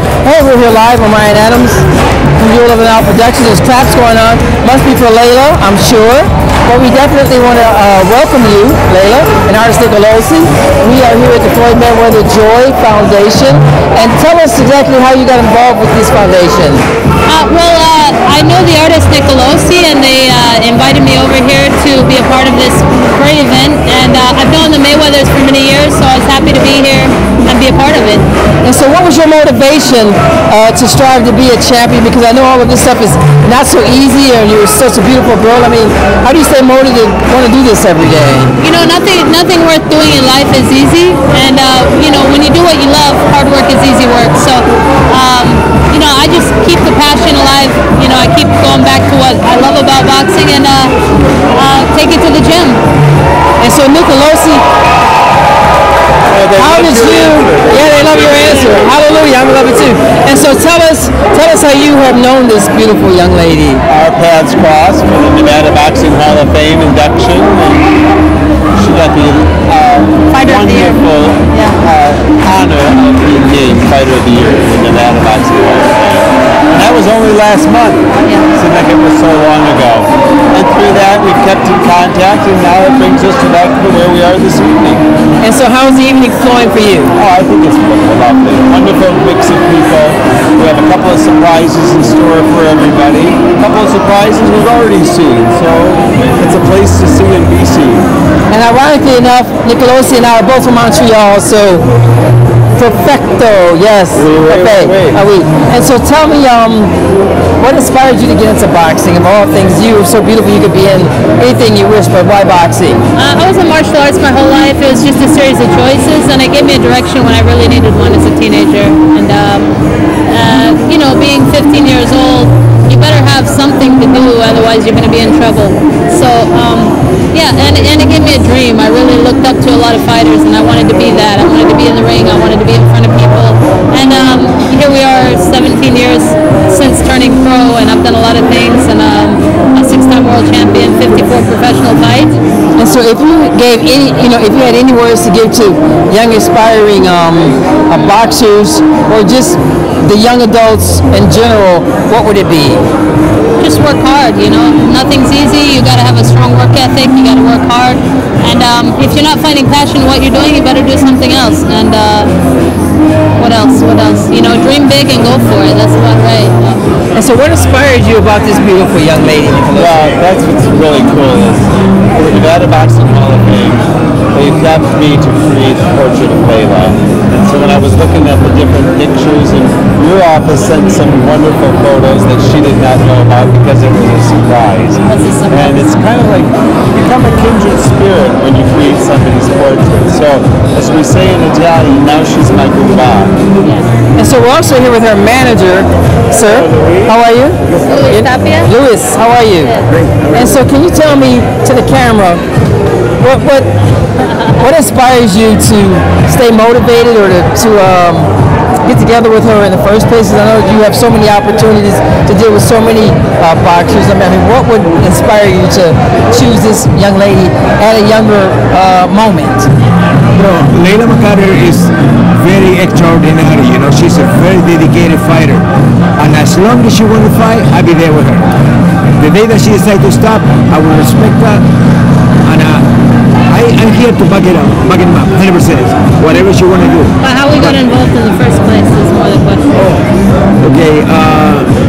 Here live. I'm Ryan Adams from Jewel of the Nile Productions. There's claps going on. Must be for Layla, I'm sure. But we definitely want to uh, welcome you, Layla, and artist Nicolosi. We are here at the Floyd Mayweather Joy Foundation. And tell us exactly how you got involved with this foundation. Uh, well, uh, I know the artist Nicolosi, and they uh, invited me over here to be a part of this great event. And uh, I've known the Mayweathers for many years, so I was happy to be here and be a part of it. And so, what was your motivation uh, to strive to be a champion? Because I know all of this stuff is not so easy, and you're such a beautiful girl. I mean, how do you stay motivated to want to do this every day? You know, nothing nothing worth doing in life is easy, and uh, you know, when you do what you love, hard work is easy work. So, um, you know, I just keep the passion alive. You know, I keep going back to what you? Yeah, they love your answer. Hallelujah, I love it too. And so, tell us, tell us how you have known this beautiful young lady. Our paths crossed for the Nevada Boxing Hall of Fame induction, and she got the uh, Fighter of the Year. wonderful uh, honor of being named Fighter of the Year in the Nevada Boxing Hall of Fame. And that was only last month. Yeah. Seemed like it was so long ago. Through that, we've kept in contact, and now it brings us to back to where we are this evening. And so, how's the evening flowing for you? Oh, I think it's lovely. Wonderful mix of people. We have a couple of surprises in store for everybody. A couple of surprises we've already seen. So it's a place to see and be seen. And ironically enough, Nicolosi and I are both from Montreal, so perfecto, yes, Oui, oui, perfect. oui, oui. Ah, oui. And so tell me, um, what inspired you to get into boxing? Of all things, you are so beautiful, you could be in anything you wish, but why boxing? Uh, I was in martial arts my whole life. It was just a series of choices, and it gave me a direction when I really needed one as a teenager. And um, uh, you know, being 15 years old, you better have something to do, otherwise you're going to be in trouble. So um, yeah, and, and it gave me a dream. I really looked up to a lot of fighters, and I wanted to be that. I wanted to be in the ring. I wanted to be in front of people. And um, here we are, 17 years since turning pro, and I've done a lot of things. And um, a six-time world champion, 54 professional fights. And so if you gave any, you know, if you had any words to give to young aspiring um, uh, boxers or just the young adults in general, what would it be? just work hard. You know, nothing's easy. You got to have a strong work ethic. You got to work hard. And um, if you're not finding passion in what you're doing, you better do something else. And uh, what else? What else? You know, dream big and go for it. That's about right. And so what inspired you about this beautiful young lady, Nicolosi? Well, that's what's really cool is the Nevada Boxing Hall of Fame, they tapped me to create the portrait of Layla. And so when I was looking at the different pictures, and your office sent some wonderful photos that she did not know about because it was a surprise. Was a surprise. And it's kind of like you become a kindred spirit when you create somebody's portrait. So as we say in Italian, now she's my goodbye. And so we're also here with her manager, sir. How are you? Luis Tapia? Luis, how are you? Good. And so can you tell me to the camera what what what inspires you to stay motivated or to, to um, get together with her in the first place? 'Cause I know you have so many opportunities to deal with so many uh, boxers. I mean, I mean, what would inspire you to choose this young lady at a younger uh, moment? Bro, Layla McCarter is very extraordinary. You know, she's a very dedicated fighter, and as long as she wants to fight, I'll be there with her. The day that she decides to stop, I will respect that, and uh, I, I'm here to back it up, back it up, 100%. Whatever she want to do. But how we got involved in the first place is more the question. Okay, uh,